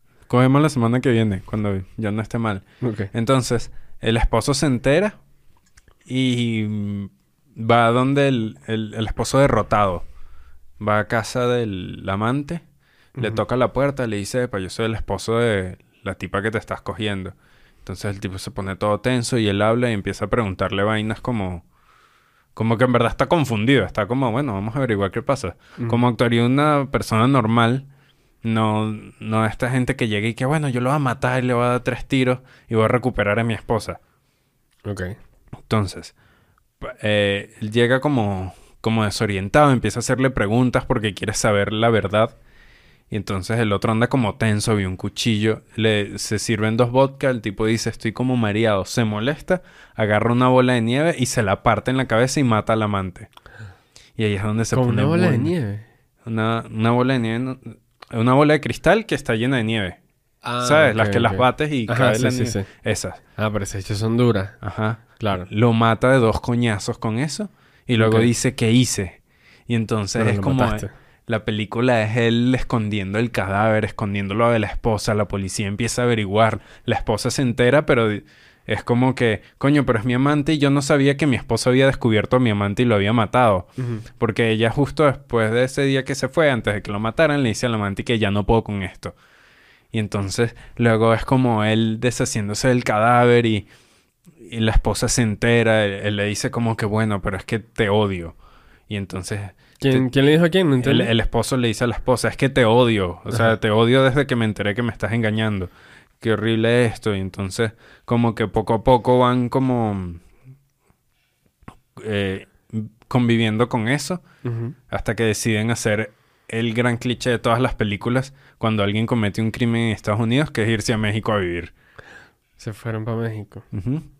Cogemos la semana que viene, cuando ya no esté mal. Ok. Entonces, el esposo se entera y va donde el, el- el esposo derrotado. Va a casa del amante, le toca la puerta, le dice, yo soy el esposo de la tipa que te estás cogiendo. Entonces el tipo se pone todo tenso y él habla y empieza a preguntarle vainas como... Como que en verdad está confundido. Está como, bueno, vamos a averiguar qué pasa. Como actuaría una persona normal. No, no esta gente que llega y que, bueno, yo lo voy a matar y le voy a dar tres tiros y voy a recuperar a mi esposa. Ok. Entonces, eh, él llega como, como desorientado, empieza a hacerle preguntas porque quiere saber la verdad. Y entonces el otro anda como tenso, vio un cuchillo, le, se sirven dos vodka, el tipo dice estoy como mareado, se molesta, agarra una bola de nieve y se la parte en la cabeza y mata al amante. Y ahí es donde se Con pone una bola de nieve. Una, una bola de nieve, una bola de cristal que está llena de nieve. ¿Sabes? las Ah, que las bates y Ajá, cae sí, la sí, nieve. sí. Esas. Ah, pero esas hechas son duras. Ajá. Claro. Lo mata de dos coñazos con eso. Y luego dice, ¿qué hice? Y entonces Pero es como... mataste. La película es él escondiendo el cadáver, escondiéndolo de la esposa. La policía empieza a averiguar. La esposa se entera, pero es como que, coño, pero es mi amante y yo no sabía que mi esposo había descubierto a mi amante y lo había matado. Porque ella justo después de ese día que se fue, antes de que lo mataran, le dice al amante que ya no puedo con esto. Y entonces luego es como él deshaciéndose del cadáver y, y la esposa se entera. Él, él le dice como que bueno, pero es que te odio. Y entonces ¿Quién, ¿Quién le dijo a quién? No el, el esposo le dice a la esposa, es que te odio. O sea, te odio desde que me enteré que me estás engañando. Qué horrible esto. Y entonces como que poco a poco van como eh, conviviendo con eso hasta que deciden hacer el gran cliché de todas las películas cuando alguien comete un crimen en Estados Unidos, que es irse a México a vivir. Se fueron para México.